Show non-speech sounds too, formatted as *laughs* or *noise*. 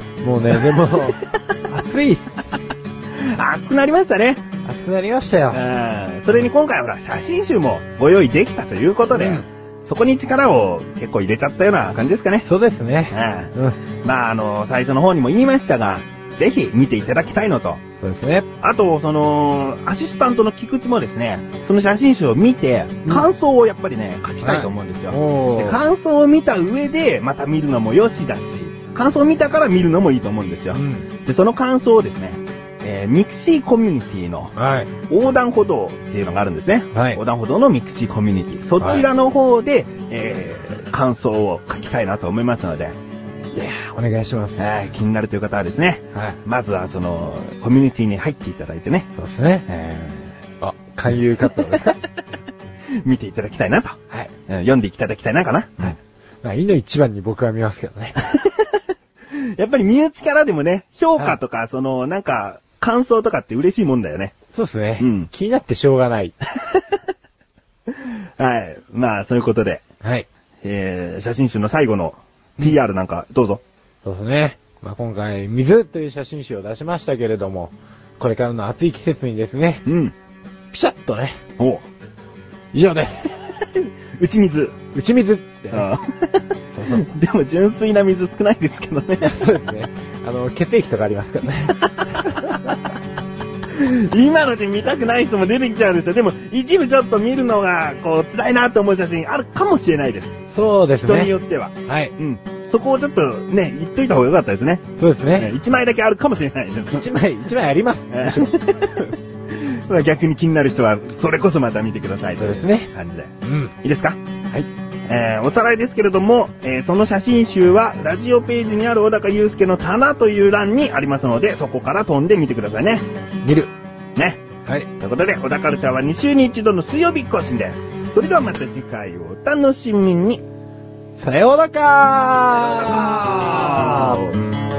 もうね、でも、暑いっす。 *laughs* 熱くなりましたね。暑くなりましたよ。うんそれに今回はほら写真集もご用意できたということで、うんそこに力を結構入れちゃったような感じですか *laughs* ね。そうですうね。んうん。まあ、あの、最初の方にも言いましたが、ぜひ見ていただきたいのと。そうですね。あと、その、アシスタントの菊池もですね、その写真集を見て、うん感想をやっぱりね、書きたいと思うんですよ。おでー。感想を見た上で、また見るのもよしだし、感想を見たから見るのもいいと思うんですよう。ん。で、その感想をですね、えーミクシーコミュニティのはい。横断歩道っていうのがあるんですね。はい横断歩道のミクシーコミュニティ。そちらの方で、えー感想を書きたいなと思いますので、いやーお願いします。ははい、気になるという方はですね、い。まずはその、コミュニティに入っていただいてね、そうですね。えあ、勧誘活動ですかー *laughs* 見ていただきたいなと。 *laughs* はい。えー読んでいただきたいなかな。はい。まあ、いの一番に僕は見ますけどね。 *laughs* やっぱり身内からでもね、評価とか、その、なんか、感想とかって嬉しいもんだよね。 *laughs* そうですね。うん気になってしょうがない。はい。まあ、そういうことで、はい。えー写真集の最後の PR なんか、どうぞ。そうですね。まあ、今回、水という写真集を出しましたけれども、これからの暑い季節にですね、うん。ピシャッとね、 *laughs* おう。以上 *laughs* です。打ち水。打ち水っつってね。ああ *laughs* でも純粋な水少ないですけど *laughs* ね。そうですね。あの、血液とかありますから *laughs* ね。今ので見たくない人も出てきちゃうんですよ。でも、一部ちょっと見るのが、こう、辛いなと思う写真あるかもしれないです。そうです人にねよ。っては。はい。うん。そこをちょっとね、言っといた方が良かったですね。そうですねね。一枚だけあるかもしれないです。一枚、一枚あります。えー *laughs* まあ逆に気になる人は、それこそまた見てくださいといそうですね感じで。うん。いいですかはい。えーおさらいですけれども、えーその写真集は、ラジオページにある小高祐介の棚という欄にありますので、そこから飛んでみてくださいね。見る。ね。はい。ということで、小高カルチャーは2週に1度の水曜日更新です。それではまた次回をお楽しみに。さようだかあー